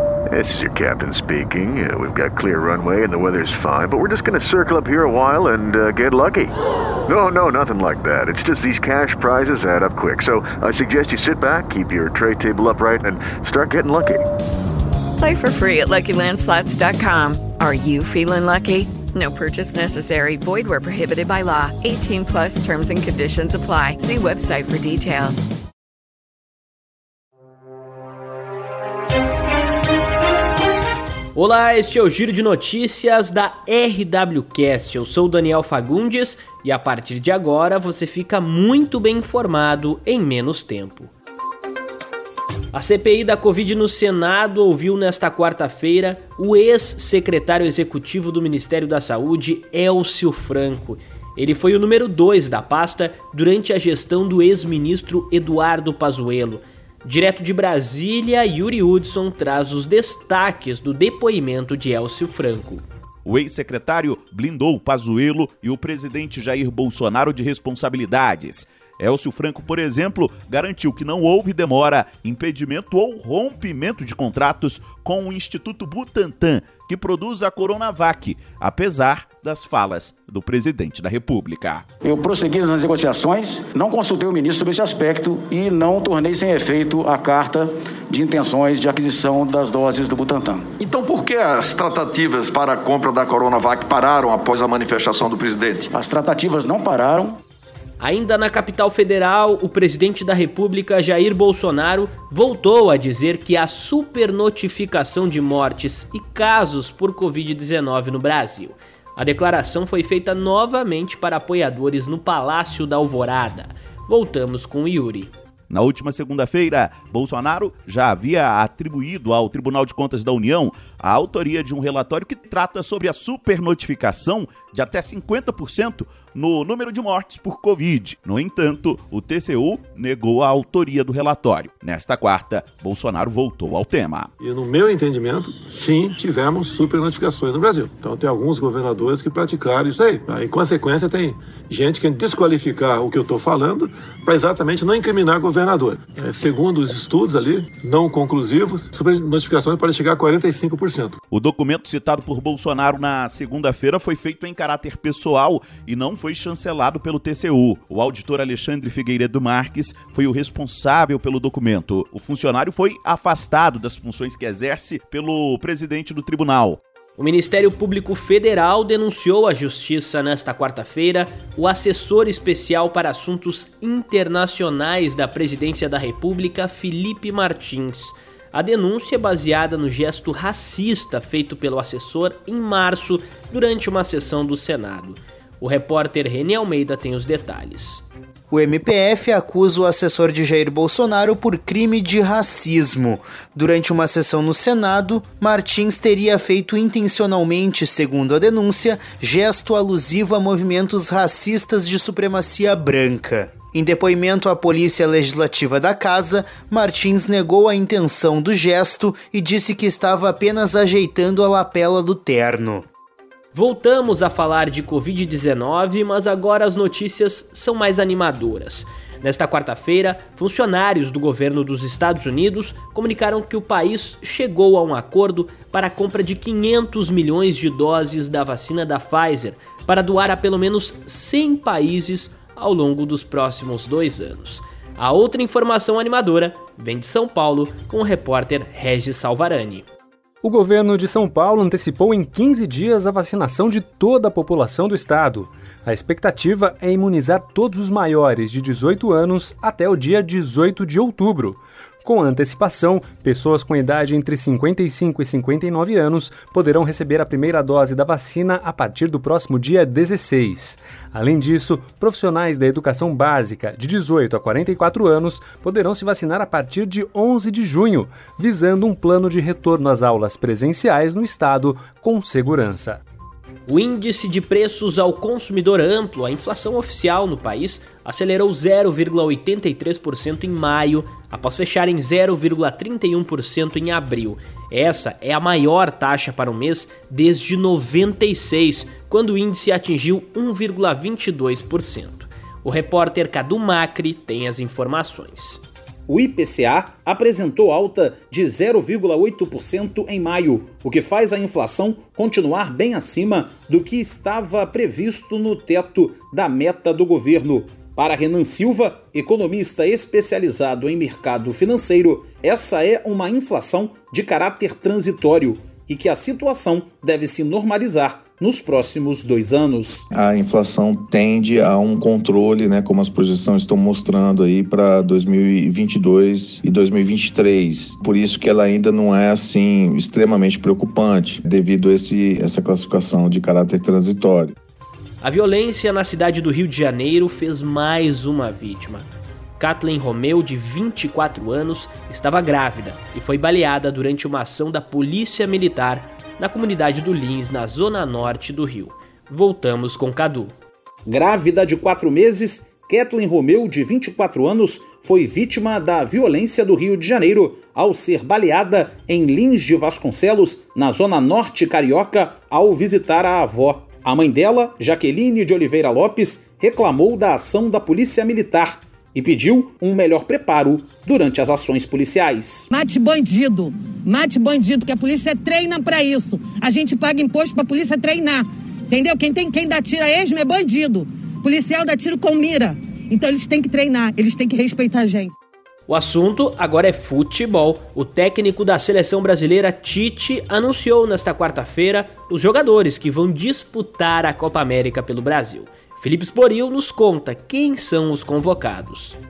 This is your captain speaking. Uh, we've got clear runway and the weather's fine, but we're just going to circle up here a while and uh, get lucky. No, no, nothing like that. It's just these cash prizes add up quick. So I suggest you sit back, keep your tray table upright, and start getting lucky. Play for free at LuckyLandSlots.com. Are you feeling lucky? No purchase necessary. Void where prohibited by law. 18 plus terms and conditions apply. See website for details. Olá, este é o Giro de Notícias da RWCast. Eu sou Daniel Fagundes e a partir de agora você fica muito bem informado em menos tempo. A CPI da Covid no Senado ouviu nesta quarta-feira o ex-secretário executivo do Ministério da Saúde, Elcio Franco. Ele foi o número 2 da pasta durante a gestão do ex-ministro Eduardo Pazuello. Direto de Brasília, Yuri Hudson traz os destaques do depoimento de Elcio Franco. O ex-secretário blindou Pazuello e o presidente Jair Bolsonaro de responsabilidades. Elcio Franco, por exemplo, garantiu que não houve demora, impedimento ou rompimento de contratos com o Instituto Butantan, que produz a Coronavac, apesar das falas do presidente da República. Eu prossegui nas negociações, não consultei o ministro sobre esse aspecto e não tornei sem efeito a carta de intenções de aquisição das doses do Butantan. Então, por que as tratativas para a compra da Coronavac pararam após a manifestação do presidente? As tratativas não pararam. Ainda na capital federal, o presidente da República, Jair Bolsonaro, voltou a dizer que há supernotificação de mortes e casos por Covid-19 no Brasil. A declaração foi feita novamente para apoiadores no Palácio da Alvorada. Voltamos com Yuri. Na última segunda-feira, Bolsonaro já havia atribuído ao Tribunal de Contas da União a autoria de um relatório que trata sobre a supernotificação de até 50% no número de mortes por Covid. No entanto, o TCU negou a autoria do relatório. Nesta quarta, Bolsonaro voltou ao tema. E no meu entendimento, sim, tivemos supernotificações no Brasil. Então tem alguns governadores que praticaram isso aí. Em consequência, tem gente querendo desqualificar o que eu estou falando para exatamente não incriminar governador. É, segundo os estudos ali, não conclusivos, supernotificações podem chegar a 45%. O documento citado por Bolsonaro na segunda-feira foi feito em caráter pessoal e não foi chancelado pelo TCU. O auditor Alexandre Figueiredo Marques foi o responsável pelo documento. O funcionário foi afastado das funções que exerce pelo presidente do tribunal. O Ministério Público Federal denunciou à Justiça nesta quarta-feira o assessor especial para assuntos internacionais da Presidência da República, Felipe Martins. A denúncia é baseada no gesto racista feito pelo assessor em março durante uma sessão do Senado. O repórter René Almeida tem os detalhes. O MPF acusa o assessor de Jair Bolsonaro por crime de racismo. Durante uma sessão no Senado, Martins teria feito intencionalmente, segundo a denúncia, gesto alusivo a movimentos racistas de supremacia branca. Em depoimento à Polícia Legislativa da Casa, Martins negou a intenção do gesto e disse que estava apenas ajeitando a lapela do terno. Voltamos a falar de Covid-19, mas agora as notícias são mais animadoras. Nesta quarta-feira, funcionários do governo dos Estados Unidos comunicaram que o país chegou a um acordo para a compra de 500 milhões de doses da vacina da Pfizer para doar a pelo menos 100 países ao longo dos próximos dois anos. A outra informação animadora vem de São Paulo com o repórter Regis Salvarani. O governo de São Paulo antecipou em 15 dias a vacinação de toda a população do estado. A expectativa é imunizar todos os maiores de 18 anos até o dia 18 de outubro. Com antecipação, pessoas com idade entre 55 e 59 anos poderão receber a primeira dose da vacina a partir do próximo dia 16. Além disso, profissionais da educação básica de 18 a 44 anos poderão se vacinar a partir de 11 de junho, visando um plano de retorno às aulas presenciais no estado com segurança. O índice de preços ao consumidor amplo, a inflação oficial no país, acelerou 0,83% em maio, após fechar em 0,31% em abril. Essa é a maior taxa para o mês desde 96, quando o índice atingiu 1,22%. O repórter Cadu Macri tem as informações. O IPCA apresentou alta de 0,8% em maio, o que faz a inflação continuar bem acima do que estava previsto no teto da meta do governo. Para Renan Silva, economista especializado em mercado financeiro, essa é uma inflação de caráter transitório e que a situação deve se normalizar nos próximos dois anos. A inflação tende a um controle, né, como as projeções estão mostrando aí para 2022 e 2023. Por isso que ela ainda não é assim extremamente preocupante, devido a esse, essa classificação de caráter transitório. A violência na cidade do Rio de Janeiro fez mais uma vítima. Kathleen Romeu, de 24 anos, estava grávida e foi baleada durante uma ação da Polícia Militar na comunidade do Lins, na zona norte do Rio. Voltamos com Cadu. Grávida de quatro meses, Kathleen Romeu, de 24 anos, foi vítima da violência do Rio de Janeiro ao ser baleada em Lins de Vasconcelos, na zona norte carioca, ao visitar a avó. A mãe dela, Jaqueline de Oliveira Lopes, reclamou da ação da Polícia Militar e pediu um melhor preparo durante as ações policiais. Mate bandido, mate bandido, porque a polícia treina para isso. A gente paga imposto para a polícia treinar. Entendeu? Quem tem quem dá tiro a esmo é bandido. Policial dá tiro com mira. Então eles têm que treinar, eles têm que respeitar a gente. O assunto agora é futebol. O técnico da seleção brasileira, Tite, anunciou nesta quarta-feira os jogadores que vão disputar a Copa América pelo Brasil. Felipe Sporil nos conta quem são os convocados.